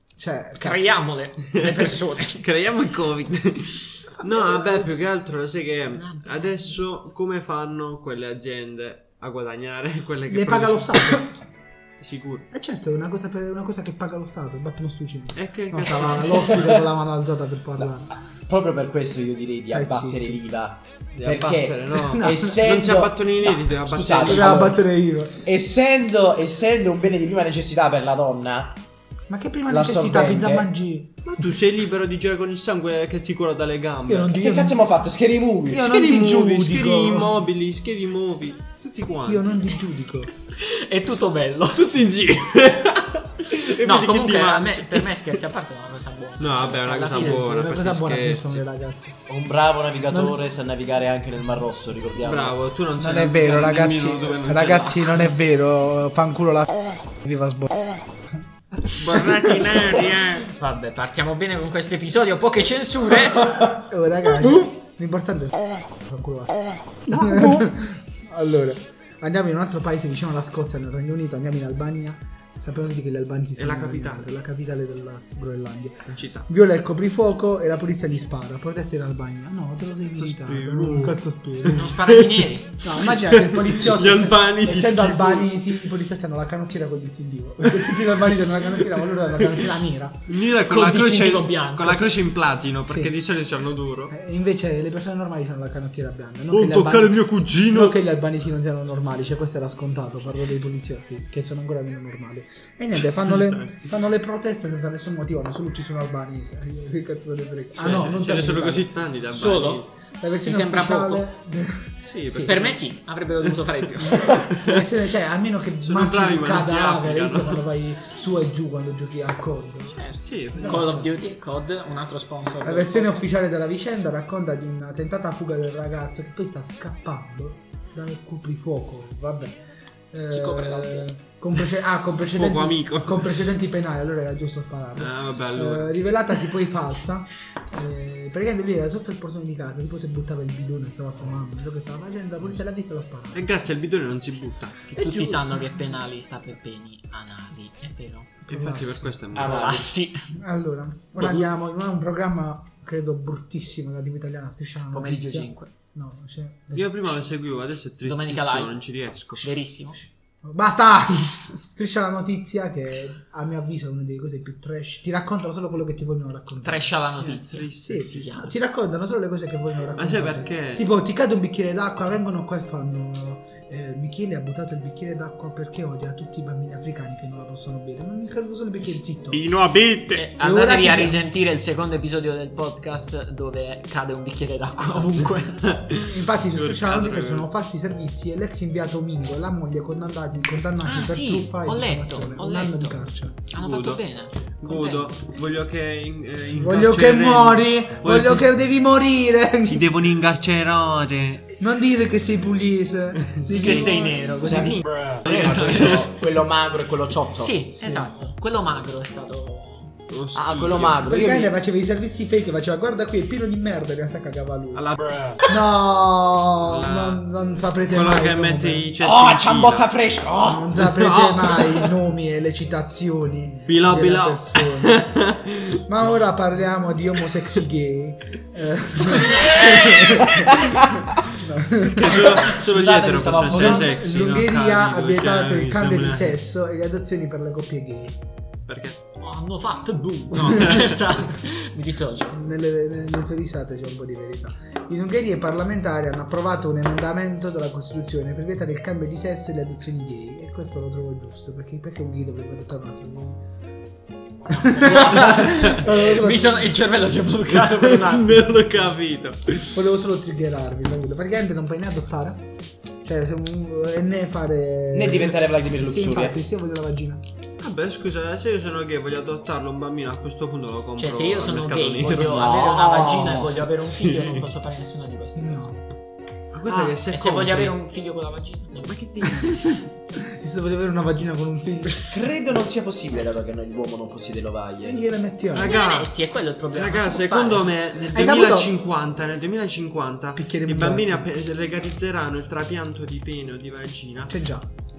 Cioè, cazzo. Creiamole le persone. Creiamo il Covid. No, vabbè, più che altro, sai che adesso come fanno quelle aziende a guadagnare quelle che le paga lo producono? Stato. Sicuro. E certo, è una cosa, per- una cosa che paga lo Stato. Battono stucino. E che No, cazzo- stava l'ospite con la mano alzata per parlare. Proprio per questo io direi di Stai abbattere zitti. l'IVA. Di perché- abbattere, no. No. Essendo... Non ci abbattono i neri, deve abbattere- scusate, Doveva allora, battere io. essendo, essendo un bene di prima necessità per la donna, Ma che prima La necessità, sorvente. pizza mangi. Ma tu sei libero di girare con il sangue che ti cola dalle gambe. Io non, che io cazzo non, abbiamo fatto? Scary movie? Io non Schieri ti movi, giudico. schieri immobili, schieri movi, tutti quanti. io non ti giudico. È tutto bello. Tutti in giro. E vedi No, chi comunque ti a mangia. me- per me scherzi a parte è una cosa buona. No, vabbè, è una alla cosa fine- buona, Sì, una cosa perché buona che scherzi. sono le ragazze. Un bravo navigatore sa navigare anche nel Mar Rosso, ricordiamo. Bravo, tu non, sai Non è vero, nemmeno ragazzi. dove non c'è Ragazzi, non è vero. Fanculo la. Viva sborrare. l'acqua. Borrati neri, eh. Vabbè, partiamo bene con questo episodio, poche censure. Oh, ragazzi, l'importante è fanculo la. allora, andiamo in un altro paese vicino alla Scozia, nel Regno Unito, andiamo in Albania. Sappiamo tutti che gli albani si È la stanno capitale. arrabbiando, è la capitale della Groenlandia. Città. Viola il coprifuoco e la polizia gli spara. Protesta in Albania. No, te lo sei Cazzo invitato. spero. no, Cazzo spero. Non sparare i neri. No, immagina che il poliziotto. Gli albani si essendo schifano. albani, sì, i poliziotti hanno la canottiera col distintivo. Perché tutti gli albani hanno la canottiera, ma loro hanno la canottiera nera. Mira con, Col la croce, distintivo bianco. con la croce in platino, perché Sì. di solito c'hanno duro. Eh, invece le persone normali hanno la canottiera bianca. Non che Non gli Oh, toccare albani- mio cugino. Non che gli albanesi non siano normali, cioè questo era scontato, parlo dei poliziotti che sono ancora meno normali. E niente, fanno le, fanno le proteste senza nessun motivo, hanno solo ucciso un albanese. Che cazzo Ah, ne frega? Cioè, ce- ce ne sono così tanti da Solo? La versione Mi sembra ufficiale- Sì, Sì. Esatto. Per me sì, avrebbero dovuto fare di più. La versione- cioè, a meno che Sono marci bravi, sul ma non si cadavere, applicano. visto quando vai su e giù quando giochi a COD. perché- eh, sì. Call of Duty e COD, un altro sponsor. La versione ufficiale della vicenda racconta di una tentata fuga del ragazzo che poi sta scappando dal coprifuoco, vabbè. Eh, Ci copre l'albero. con prece- ah, con precedenti, Fuoco amico. con precedenti penali, allora era giusto spararlo. Ah, vabbè, allora. Eh, rivelatasi poi falsa, eh, praticamente lui era sotto il portone di casa, tipo se buttava il bidone, stava fumando, non so che stava facendo, la polizia l'ha visto e l'ha sparato. E grazie al bidone non si butta. che è tutti giusto. sanno che penali sta per peni anali, è vero? E infatti per questo è Ah, morto. no. Ah sì, Allora, ora abbiamo un un programma credo bruttissimo della TV italiana, striscia la pomeriggio notizia. 5. No, cioè... Io prima lo seguivo, adesso è Domenica tristissimo, live. non ci riesco. Verissimo. Basta! Striscia la notizia che a mio avviso è una delle cose più trash. Ti raccontano solo quello che ti vogliono raccontare. Trescia la È notizia. Sì, triste. si sì, chiama. ti raccontano solo le cose che vogliono Ma raccontare. sai perché? Tipo, ti cade un bicchiere d'acqua, vengono qua e fanno. eh, Michele ha buttato il bicchiere d'acqua perché odia tutti i bambini africani che non la possono bere. Non mi caduto solo il bicchiere zitto. Pino Abete! Eh, Ora andatevi ti a dia- risentire il secondo episodio del podcast dove cade un bicchiere d'acqua ovunque. Infatti, su Giorgio, striscia la notizia ci Giorgio. sono falsi servizi e l'ex inviato Mingo e la moglie condannati, condannati Ah, per sì, truffa e ho letto, diffamazione. ho un anno di letto. carcere. Hanno Godo. fatto bene. Godo, Contento. voglio che in, eh, in Voglio che carcerelli- muori, voglio che- che devi morire. Ti devono incarcerare. Non dire che sei pugliese. Dici Che no. sei nero, così dici. quello, quello magro e quello ciotto. Sì, esatto. Quello magro è stato. Lo Ah, studio. quello magro. Io Praticamente mi- faceva i servizi fake, faceva guarda qui è pieno di merda, in realtà cagava lui. Alla No, Alla- non, non saprete quello mai. che come. mette i cessi Oh, in fila. ciambotta fresca! Oh! Non saprete No. mai i nomi e le citazioni. Bilò, delle bilò. persone. Ma ora parliamo di omosexy gay. Eh, Che solo, solo gli Scusate, etero mi stavo possono essere affogando. sexy. no? L'Ungheria ha Candido, vietato cioè, il cambio di sembra- sesso e le adozioni per le coppie gay. Perché? Oh, hanno fatto bu. No, certo. scherza. Mi dissocio. Nelle, nelle tue risate c'è un po' di verità. In Ungheria i parlamentari hanno approvato un emendamento della Costituzione per vietare il cambio di sesso e le adozioni gay. E questo lo trovo giusto, perché, perché un gay dovrebbe adottare una femmina? Mi sono- il cervello si è bloccato per un attimo. Non l'ho capito. Volevo solo triggerarvi, tranquillo. Praticamente non puoi né adottare, cioè, se un- e né fare... Né diventare Vladimir Sì, Luxuria. infatti, sì, io voglio la vagina. Vabbè, scusa, se io sono gay e voglio adottarlo un bambino, a questo punto lo compro. Cioè, se io al sono mercato gay, nero. voglio No. avere una vagina e voglio avere un figlio, non posso fare nessuna di queste cose. No. Ma guarda Ah, che se E se voglio compri- avere un figlio con la vagina? No. Ma che dici? E se voglio avere una vagina con un figlio, Credo non sia possibile, dato che noi l'uomo non possiede e l'ovaie. gliele metti io. Ah, Raga, Raga, è quello il problema. Raga, non si può fare. secondo me nel Hai capito? 2050, nel 2050 Picchiere i bambini bugiardi. app- eh, legalizzeranno il trapianto di pene o di vagina. C'è già.